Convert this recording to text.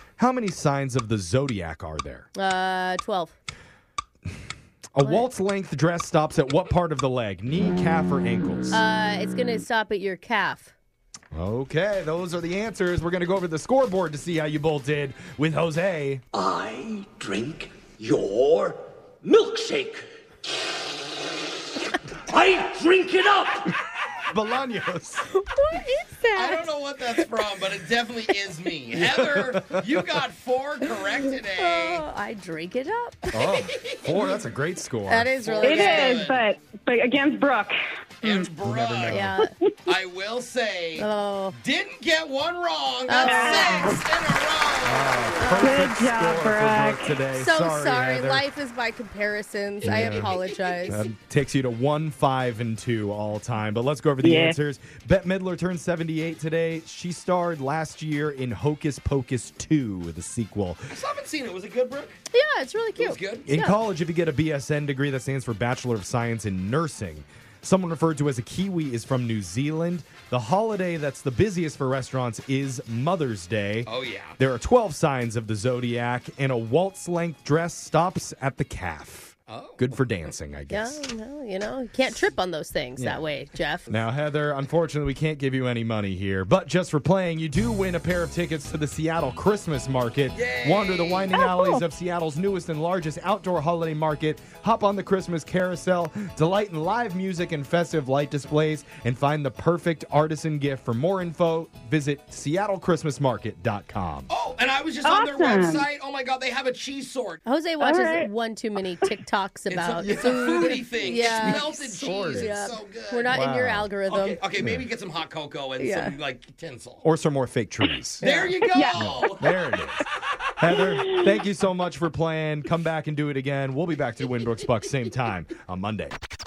How many signs of the zodiac are there? Uh, 12. A waltz length dress stops at what part of the leg? Knee, calf, or ankles? Uh, it's going to stop at your calf. okay, those are the answers. We're going to go over the scoreboard to see how you both did with Jose. I drink your milkshake. I drink it up. Bolaños. What is I don't know what that's from, but it definitely is me. Heather, you got four correct today. Oh, I drink it up. Oh, four. That's a great score. That is really It good. is, but but against Brooke. And Brooke, Yeah. I will say, Oh. didn't get one wrong. That's six in a row. Perfect Good job, score for Brooke Brooke. today. So sorry, sorry. Heather. Life is by comparisons. I Yeah. apologize. That takes you to one, five, and two all time. But let's go over the Yeah. answers. Bette Midler turned 78 today. She starred last year in Hocus Pocus 2, the sequel. I still haven't seen it. Was it good, Brooke? yeah, it's really cute. was good. In Yeah. college, if you get a BSN degree, that stands for Bachelor of Science in Nursing. Someone referred to as a Kiwi is from New Zealand. The holiday that's the busiest for restaurants is Mother's Day. Oh, yeah. There are 12 signs of the zodiac, and a waltz length dress stops at the calf. Oh. Good for dancing, I Yeah, guess. no, you know, you can't trip on those things that way, Jeff. Now, Heather, unfortunately, we can't give you any money here, but just for playing, you do win a pair of tickets to the Seattle Christmas Market. Wander the winding alleys of Seattle's newest and largest outdoor holiday market. Hop on the Christmas carousel, delight in live music and festive light displays, and find the perfect artisan gift. For more info, visit seattlechristmasmarket.com. Oh, and I was just on their Awesome. website. Oh my God, they have a cheese sword. Jose watches right. one too many TikToks It's a, about it's a food. foodie thing. Yeah. It's melted Sword. cheese. Yeah. It's so good. We're not in your Wow. algorithm. okay, okay, maybe get some hot cocoa and Yeah. some like tinsel. Or some more fake trees. there you go. There it is. Heather, thank you so much for playing. Come back and do it again. We'll be back to the Winbrooks Bucks same time on Monday.